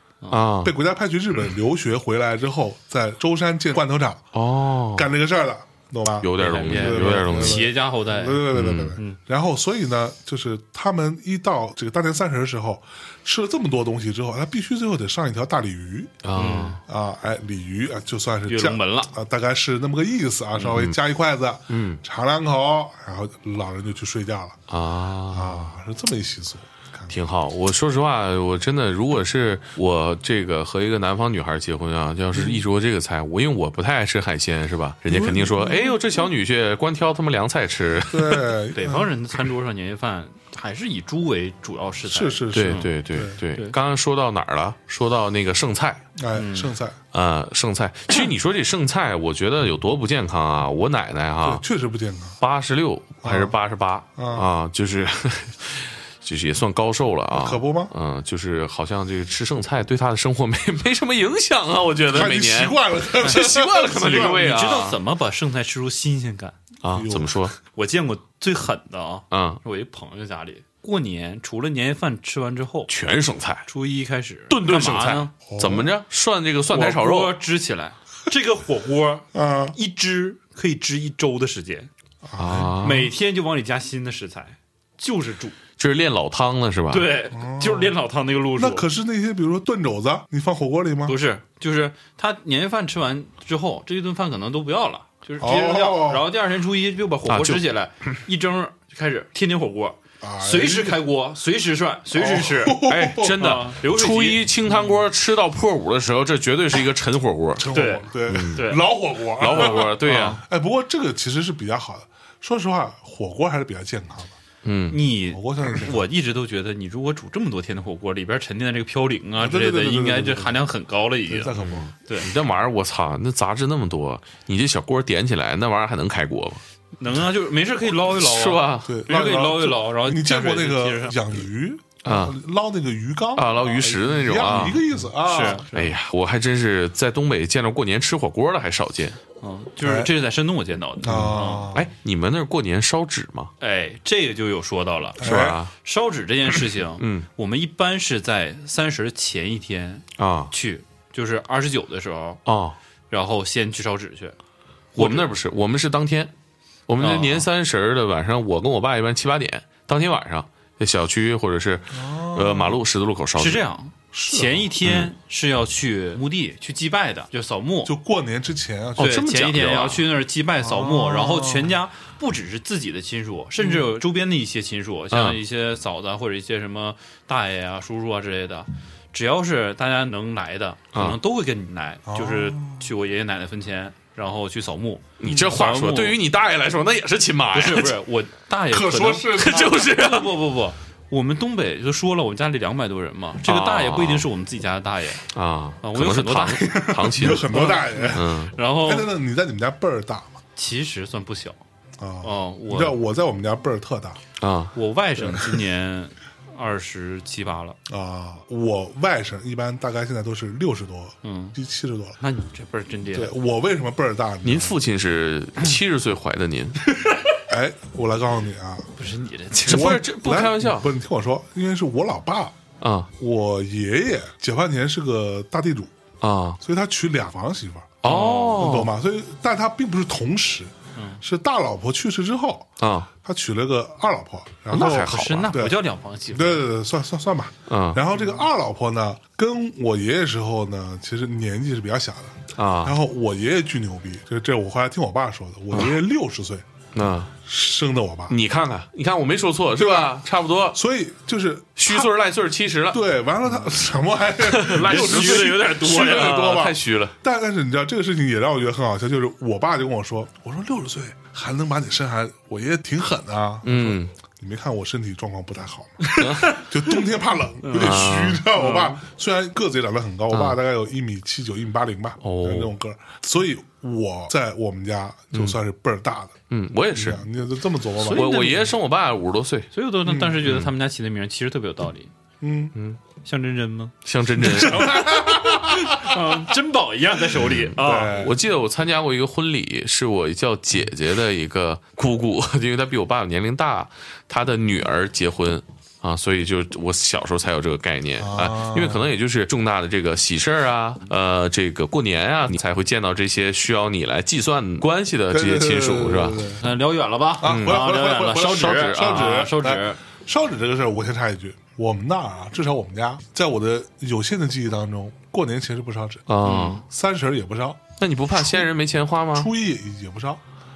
啊被国家派去日本留学回来之后，在舟山建罐头厂哦，干这个事儿的，懂吧？有嗯点东西，有点东企西业家后代对，对对对对对。然后，所以呢，就是他们一到这个大年三十的时候，吃了这么多东西之后，他必须最后得上一条大鲤鱼啊啊，哎，鲤鱼啊，就算是跃酱龙门了啊，大概是那么个意思嗯啊，稍微夹一筷子，嗯，尝两口，然后老人就去睡觉了啊。啊，是这么一习俗。看 挺好。我说实话，我真的，如果是我这个和一个南方女孩结婚啊，要嗯是一说这个菜，我因为我不太爱吃海鲜，是吧？人家肯定说，嗯哎呦，这小女婿光挑他妈凉菜吃。对，北方人的餐桌上年夜饭还是以猪为主要食材，是是嗯对是，对对对，对刚刚说到哪儿了？说到那个剩菜。嗯哎，剩菜啊，剩菜，其实你说这剩菜，我觉得有多不健康啊！我奶奶哈、对确实不健康。八十六还是八十八啊？就是就是也算高寿了啊，可不吗嗯，就是好像这个吃剩菜对他的生活没没什么影响啊，我觉得看每你年习惯 了， 这习惯了可能这个你味啊，知道怎么把剩菜吃出新鲜感？啊？怎么说？我见过最狠的啊，嗯，是我一朋友家里过年，除了年夜饭吃完之后，全是剩菜，初一开始顿顿干剩嘛菜呢，怎么着？涮这个蒜苔炒火锅肉支起来。这个火锅啊，一支可以支一周的时间，啊？每天就往里加新的食材，就是煮。这是练老汤了是吧？，对，就是练老汤那个路数。哦那可是那些，比如说炖肘子，你放火锅里吗？不是，就是他年夜饭吃完之后，这一顿饭可能都不要了，就是直接扔掉，哦然后第二天初一就把火啊锅就支起来， 一蒸就开始天天火锅，哎哦随时开锅，随时涮，随时吃， 哎，真的啊，流水席初一清汤锅吃到破五的时候，这绝对是一个沉火锅、真火对锅对对老火锅， 嗯啊老火。锅。对呀、哎，不过这个其实是比较好的。说实话，火锅还是比较健康的。嗯你火锅算是我一直都觉得，你如果煮这么多天的火锅，里边沉淀的这个嘌呤啊之对对类的，对对对应该对对这含量很高了，已经嗯那。可不，你那玩意儿，我操，那杂质那么多，你这小锅点起来，那玩意儿还能开锅吗？能啊，就是没事可以捞一捞啊，是吧？对，没事可以捞一就捞，然后你见过加那水接着个上嗯养鱼啊？捞那个鱼缸哎啊捞鱼食的那种一啊样一个意思啊。是哎呀，我还真是在东北见着过年吃火锅的还少见。嗯，就是这是在山东我见到的。哎啊，哎，你们那儿过年烧纸吗？哎，这个就有说到哎了，是吧？烧纸这件事情，嗯，我们一般是在三十前一天啊去，就是二十九的时候，哦，然后先去烧纸去。我们那儿不是，我们是当天，我们那哦年三十儿的晚上，我跟我爸一般七八点，当天晚上在小区或者是呃马路十字路口烧纸。是这样，啊前一嗯天是要去墓地去祭拜的，就扫墓，就过年之前啊，哦对，这么讲究啊哦前一天要去那儿祭拜扫墓，然后全家不只是自己的亲嗯属，甚至有周边的一些亲属，像一些嫂子啊或者一些什么大爷啊、叔叔啊之类的，只要是大家能来的，嗯可能都会跟你来，就是去我爷爷奶奶坟前，然后去扫墓。哦你这话扫说，墓对于你大爷来说，那也是亲妈不呀。是 不是我大爷可能说是就是啊不不不不。我们东北就说了，我们家里两百多人嘛，这个大爷不一定是我们自己家的大爷，哦啊，啊我可能有是很多唐 大唐琴有，很多大爷。嗯然后哎，等等，你在你们家辈儿大吗？其实算不小啊，哦。你知道我我在我们家辈儿特大啊我外甥今年二十七八了，啊。我外甥一般大概现在都是六十多，嗯七七十多了。那你这辈儿真厉害对，我为什么辈儿大？您父亲 是七十岁怀的您，哎，我来告诉你啊，不是你这这不我是这不开玩笑不是你听我说，因为是我老爸，啊我爷爷解放前是个大地主，啊所以他娶俩房媳妇儿，你懂哦嗯吗？所以，但他并不是同时，是大老婆去世之后，啊他娶了个二老婆，然后哦那还好不是那对不叫两房媳妇对，对对，算算算吧。嗯然后这个二老婆呢，跟我爷爷时候呢，其实年纪是比较小的。啊然后我爷爷巨牛逼，这这我后来听我爸说的，我爷爷六十岁那。生的我爸，你看看， 你看我没说错是吧？差不多，所以就是 虚岁儿赖岁儿七十了，对，完了他什么 玩意儿，赖六十虚的岁有点多虚的有点呀，多吧太？虚了。但但是你知道这个事情也让我觉得很好笑，就是我爸就跟我说，我说六十岁还能把你生孩子，我爷爷挺狠的啊。嗯，你没看我身体状况不太好 吗？就冬天怕冷，嗯有点虚，啊你知道吗我爸虽然个子也长得很高，我爸大概有一米七九、一米八零吧，哦就是那种个儿。所以我在我们家就算是倍儿大的。嗯，我也是，你就这么琢磨吧，我我爷爷生我爸五十多岁，所以我都当时觉得他们家起的名儿其实特别有道理。嗯嗯，像真真吗？像 真真。啊，珍宝一样在手里嗯啊。对，我记得我参加过一个婚礼，是我叫姐姐的一个姑姑， 因为她比我爸年龄大，她的女儿结婚。啊，所以就我小时候才有这个概念啊，因为可能也就是重大的这个喜事儿啊，呃，这个过年啊，你才会见到这些需要你来计算关系的这些亲属，是吧对？对对对对嗯，聊远了吧？啊，嗯回来啊回聊来远回来了，回来烧烧纸纸，烧啊纸烧来纸。烧纸这个事儿，我先插一句，我们那儿啊，至少我们家，在我的有限的记忆当中，过年前是不烧纸，啊，三十儿也不烧，那你不怕先人没钱花吗？初一也也不烧，